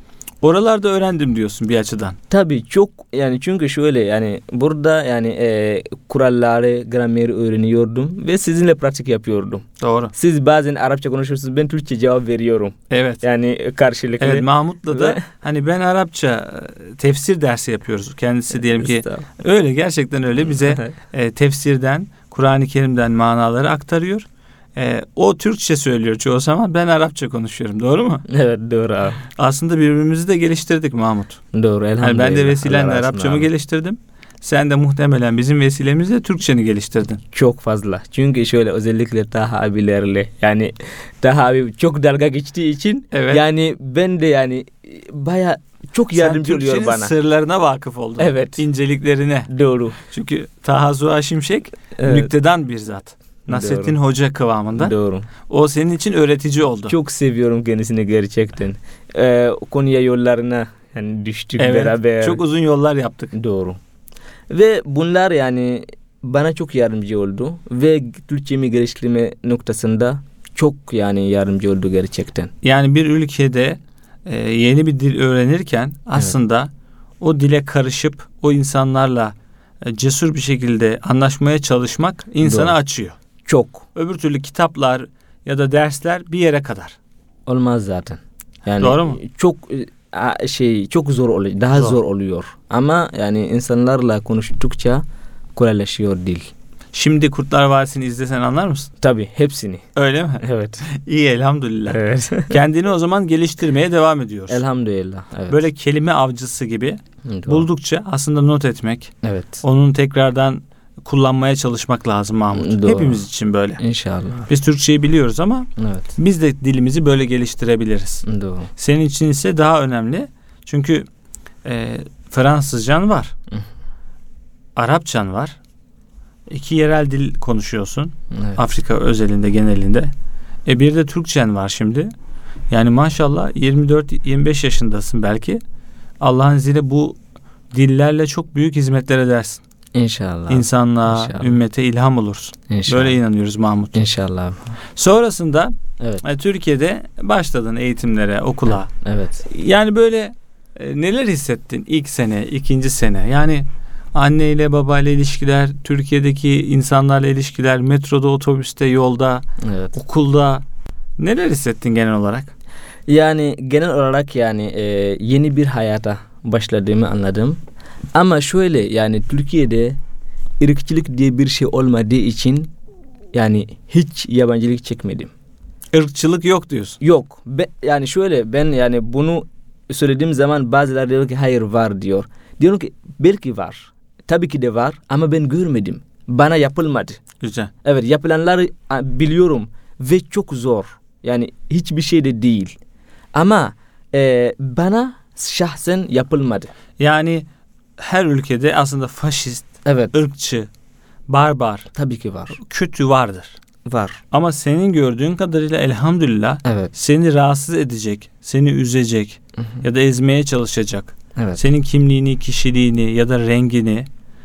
Oralarda öğrendim diyorsun bir açıdan. Tabii çok yani çünkü şöyle yani burada yani e, kuralları, grameri öğreniyordum ve sizinle pratik yapıyordum. Doğru. Siz bazen Arapça konuşuyorsunuz ben Türkçe cevap veriyorum. Evet. Yani e, karşılıklı. Evet Mahmut'la da Ve- hani ben Arapça e, tefsir dersi yapıyoruz. Kendisi diyelim ki Estağfurullah. öyle gerçekten öyle bize e, tefsirden, Kur'an-ı Kerim'den manaları aktarıyor. E, o Türkçe söylüyor çoğu zaman ben Arapça konuşuyorum doğru mu? evet doğru abi. Aslında birbirimizi de geliştirdik Mahmut. Doğru elhamdülillah. Yani ben de vesilenle Allah razı olsun Arapçamı abi. geliştirdim. Sen de muhtemelen bizim vesilemizle Türkçeni geliştirdin. Çok fazla. Çünkü şöyle özellikle Taha abilerle yani Taha abi çok dalga geçtiği için Evet. yani ben de yani e, baya çok yardımcı Sen oluyor Türkçenin bana. sırlarına vakıf oldun. Evet. İnceliklerine. Doğru. Çünkü Taha Zuha Şimşek Evet. nüktedan bir zat. Nasrettin Hoca kıvamında. Doğru. O senin için öğretici oldu. Çok seviyorum kendisini gerçekten. Ee, Konya yollarına yani düştük Evet, beraber. Çok uzun yollar yaptık. Doğru. Ve bunlar yani bana çok yardımcı oldu ve Türkçemi geliştirme noktasında çok yani yardımcı oldu gerçekten. Yani bir ülkede e, yeni bir dil öğrenirken aslında o dile karışıp o insanlarla e, cesur bir şekilde anlaşmaya çalışmak insanı Doğru. açıyor. Çok. Öbür türlü kitaplar ya da dersler bir yere kadar. Olmaz zaten. Yani Doğru mu? Çok e, a- şey çok zor oluyor. Daha Zor. zor, oluyor. Ama yani insanlarla konuştukça kolaylaşıyor dil. Şimdi Kurtlar Vadisi'ni izlesen anlar mısın? Tabii hepsini. Öyle mi? Evet. İyi elhamdülillah. Evet. Kendini o zaman geliştirmeye devam ediyorsun. Elhamdülillah. Evet. Böyle kelime avcısı gibi Doğru. buldukça aslında not etmek, Evet. onun tekrardan kullanmaya çalışmak lazım Mahmut. Doğru. Hepimiz için böyle. İnşallah. Biz Türkçeyi biliyoruz ama Evet. biz de dilimizi böyle geliştirebiliriz. Doğru. Senin için ise daha önemli. Çünkü e, Fransızcan var. Hı. Arapçan var. İki yerel dil konuşuyorsun. Evet. Afrika özelinde, genelinde. E bir de Türkçen var şimdi. Yani maşallah 24-25 yaşındasın belki. Allah'ın izniyle bu dillerle çok büyük hizmetler edersin. İnşallah. İnsanlığa, İnşallah. ümmete ilham olursun. İnşallah. Böyle inanıyoruz Mahmut. İnşallah. Sonrasında Evet. Yani Türkiye'de başladın eğitimlere, okula. Evet. Yani böyle e, neler hissettin ilk sene, ikinci sene? Yani anneyle babayla ilişkiler, Türkiye'deki insanlarla ilişkiler, metroda, otobüste, yolda, Evet. okulda neler hissettin genel olarak? Yani genel olarak yani e, yeni bir hayata başladığımı anladım. Ama şöyle yani Türkiye'de ırkçılık diye bir şey olmadığı için yani hiç yabancılık çekmedim. Irkçılık yok diyorsun. Yok. Be, yani şöyle ben yani bunu söylediğim zaman bazıları diyor ki hayır var diyor. Diyorum ki belki var. Tabii ki de var ama ben görmedim. Bana yapılmadı. Güzel. Evet yapılanları a, biliyorum ve çok zor. Yani hiçbir şey de değil. Ama e, bana şahsen yapılmadı. Yani her ülkede aslında faşist, Evet. ırkçı, barbar, Tabii ki var. kötü vardır. Var. Ama senin gördüğün kadarıyla elhamdülillah Evet. seni rahatsız edecek, seni üzecek ya da ezmeye çalışacak. Evet. Senin kimliğini, kişiliğini ya da rengini